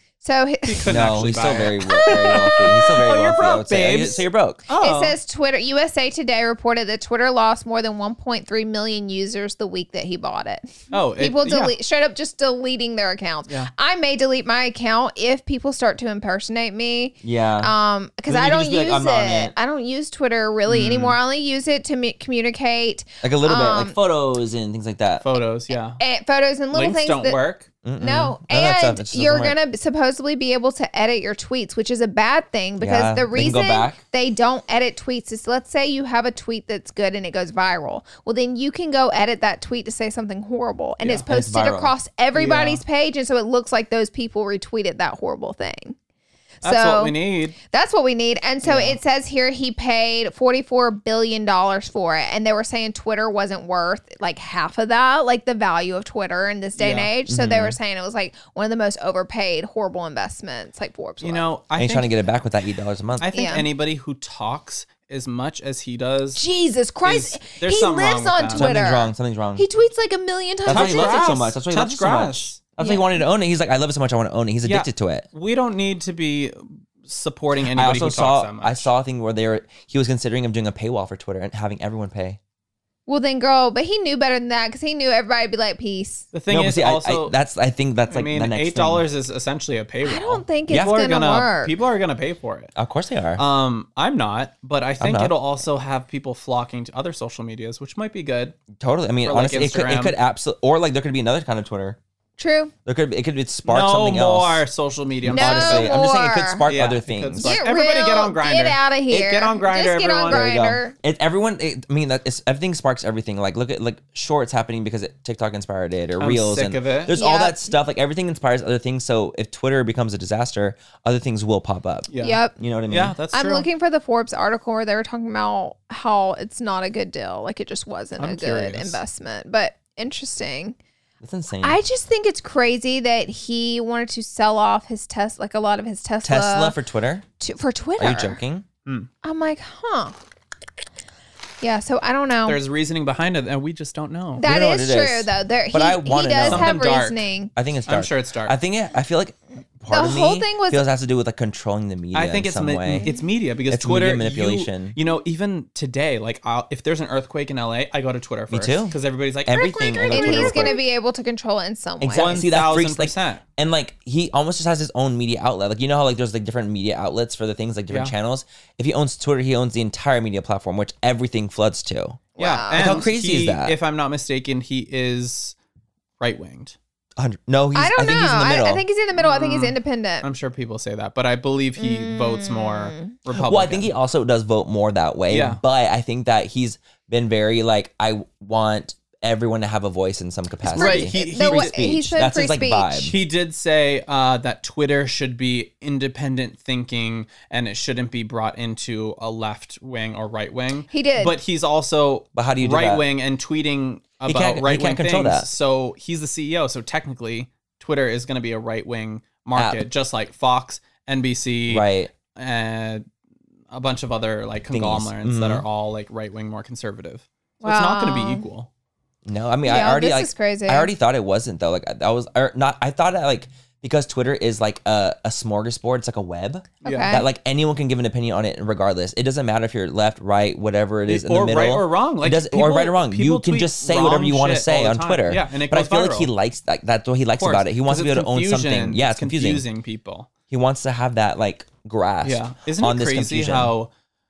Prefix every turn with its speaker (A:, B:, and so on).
A: So
B: He
A: it
B: couldn't
C: no,
B: actually
C: he's
B: buy
C: still
B: it.
C: very, wo- very wealthy. He's still very
B: Oh,
C: wealthy.
B: you're
C: I
B: broke,
C: would say. Are you-
B: babes.
C: So you're broke.
B: Oh.
A: says Twitter USA Today reported that Twitter lost more than 1.3 million users the week that he bought it.
B: Oh, it-
A: people
B: yeah.
A: delete straight up just deleting their accounts.
B: Yeah.
A: I may delete my account if people start to impersonate me.
C: Yeah.
A: Um, because
C: Then
A: I
C: you can
A: don't
C: just be like,
A: use
C: "I'm
A: it.
C: not on it." Hmm.
A: I don't use Twitter really anymore. I only use it to me- communicate
C: like a little bit,
A: um,
C: like photos and things like that.
B: Photos, yeah.
A: and eh, photos and little
B: Links
A: things
B: don't
A: that
B: work.
C: Mm-mm.
A: No,
C: None of that stuff. It
A: and
C: just doesn't
A: you're
C: work.
A: gonna b- supposedly be able to edit your tweets, which is a bad thing because
C: Yeah,
A: the
C: they can go
A: reason they,
C: back.
A: don't edit tweets is let's say you have a tweet that's good and it goes viral. Well, then you can go edit that tweet to say something horrible, and it's
C: And it's
A: posted
C: viral.
A: across everybody's page, and so it looks like those people retweeted that horrible thing.
B: That's
A: so
B: what we need.
A: that's what we need. And so it says here he paid $44 billion for it. And they were saying Twitter wasn't worth like half of that, like the value of Twitter in this day and
B: Yeah. Mm-hmm.
A: age. So they were saying it was like one of the most overpaid, horrible investments, like Forbes.
B: You
A: was.
B: know, I
C: I ain't
B: think,
C: trying to get it back with that eight dollars a month.
B: I think
A: Yeah.
B: anybody who talks as much as he does,
A: Jesus Christ.
B: Is- there's
A: he
B: something
A: lives
B: wrong
A: on
B: with that.
C: something's
A: Twitter.
C: wrong. Something's wrong.
A: He tweets like a million times.
C: That's why he
A: a
C: loves it so
B: grass.
C: much. That's why he
B: Touch
C: loves it so much.
B: grass.
C: That's why he wanted to own it. He's like, I love it so much. I want to own it. He's
B: Yeah.
C: addicted to it.
B: we don't need to be supporting anybody
C: I also
B: who
C: saw
B: talks that much.
C: I saw a thing where they were he was considering of doing a paywall for Twitter and having everyone pay.
A: Well, then, girl, but he knew better than that because he knew everybody would be like, peace.
B: The thing
C: no, but
B: is
C: see, I- I-
B: also
C: that's I think that's
B: I
C: like the
B: mean,
C: next
B: eight dollars is essentially a paywall.
A: I don't think
C: Yeah.
A: it's
B: people
A: going
B: are
A: to
B: gonna
A: work.
B: people are gonna pay for it.
C: Thing. Of course they are.
B: Um, I'm not, but I think
C: not.
B: it'll also have people flocking to other social medias, which might be good.
C: totally. I mean,
B: or, like,
C: honestly, it could it
B: Instagram.
C: could absolutely or like there could be another kind of Twitter.
A: True.
C: There could it could spark
B: no
C: something
B: more
C: else.
B: social media.
A: No
C: honestly, I'm just saying it could
A: more.
C: spark
B: Yeah,
C: other
B: it could
C: things.
B: spark-
A: Get
B: everybody
A: real,
B: get on Grindr.
A: Get out of here.
B: get on Grindr,
A: Just get on
B: everyone.
C: There you go.
A: Grinder.
C: It, everyone, it, I mean, that is, everything sparks everything. Like, look at like shorts happening because it, TikTok inspired it, or
B: I'm
C: reels,
B: sick
C: and
B: of it.
C: there's all
A: Yep.
C: that stuff. Like, everything inspires other things. So if Twitter becomes a disaster, other things will pop up.
B: Yeah.
A: Yep.
C: You know what I mean?
B: Yeah, that's
A: I'm
B: true.
A: looking for the Forbes article where they were talking about how it's not a good deal. Like it just wasn't a
B: I'm
A: good
B: curious.
A: investment, but interesting.
C: that's insane.
A: I just think it's crazy that he wanted to sell off his test, like a lot of his Tesla,
C: Tesla for Twitter?
A: to, for Twitter.
C: Are you joking?
A: I'm like, huh. Yeah. So I don't know.
B: There's reasoning behind it, and we just don't know.
A: That
C: know what
A: is
C: it
A: true
C: is.
A: though. There,
C: But
A: he,
C: I
A: he
C: wanna
A: does
C: know.
A: have
B: Something dark.
A: reasoning.
C: I think it's
B: I'm
C: dark.
B: sure it's dark.
C: I think it. I feel like part
A: The
C: of
A: whole
C: me
A: thing was-
C: feels it has to do with like controlling the media.
B: I think
C: in
B: it's
C: some
B: me-
C: way.
B: it's media because
C: It's
B: Twitter
C: media manipulation.
B: You, you know, even today, like I'll, if there's an earthquake in LA, I go to Twitter
C: Me
B: first
C: too.
B: because everybody's like
C: everything. I go
A: And
C: Twitter
A: he's
C: for.
A: going to be able to control it in some way.
C: Exactly. See, that freaks like,
B: 1000%.
C: and like he almost just has his own media outlet. Like you know how like there's like different media outlets for the things like different
B: Yeah.
C: channels. If he owns Twitter, he owns the entire media platform, which everything floods to.
B: Yeah.
A: Wow.
B: And
C: Like, how crazy is
B: he-
C: that?
B: If I'm not mistaken, he is right winged.
C: 100 No, he's,
A: I
C: I,
A: don't know.
C: think he's in the
A: I,
C: middle. Hmm.
A: I think he's in the middle. I think he's independent.
B: I'm sure people say that, but I believe he votes
A: Mm.
B: more Republican.
C: well, I think he also does vote more that way.
B: Yeah.
C: But I think that he's been very like I want everyone to have a voice in some capacity.
B: Right, he- he
A: The
B: free
A: wa-
C: speech.
A: He said
C: That's
A: free
C: his, like,
A: speech.
C: vibe.
B: He did say uh, that Twitter should be independent thinking and it shouldn't be brought into a left wing or right wing.
A: He did.
B: but he's also
C: But how do you do that?
B: right wing and tweeting
C: He can't-
B: about
C: he
B: right wing
C: can't control
B: things.
C: that.
B: So he's the CEO. So technically, Twitter is going to be a right wing market,
C: App.
B: just like Fox, NBC,
C: right.
B: and a bunch of other like
C: Thingies.
B: conglomerates that
C: Mm-hmm.
B: are all like right wing, more conservative. So it's not going to
A: Wow.
B: be equal.
C: No, I mean
A: Yeah,
C: I already
A: this
C: like
A: is crazy.
C: I already thought it wasn't though. Like I- that was or not. I thought that like because Twitter is like a, a smorgasbord. It's like a web
A: Okay.
C: that like anyone can give an opinion on it, regardless. It doesn't matter if you're left, right, whatever it is in the
B: Or
C: middle,
B: right or wrong. Like,
C: it doesn't, or
B: people-
C: right or wrong. You
B: people
C: can
B: tweet
C: just say whatever
B: wrong
C: you want to
B: shit
C: say
B: all
C: on
B: the time.
C: Twitter.
B: Yeah, and it
C: but I
B: goes
C: feel like he
B: viral.
C: likes like that's what he likes
B: Of course,
C: about it. He wants to be
B: because
C: able to own
B: it's
C: something.
B: confusion.
C: Yeah,
B: it's
C: it's confusing.
B: confusing people.
C: He wants to have that like grasp.
B: Yeah, isn't
C: on
B: it
C: this
B: crazy
C: confusion.
B: how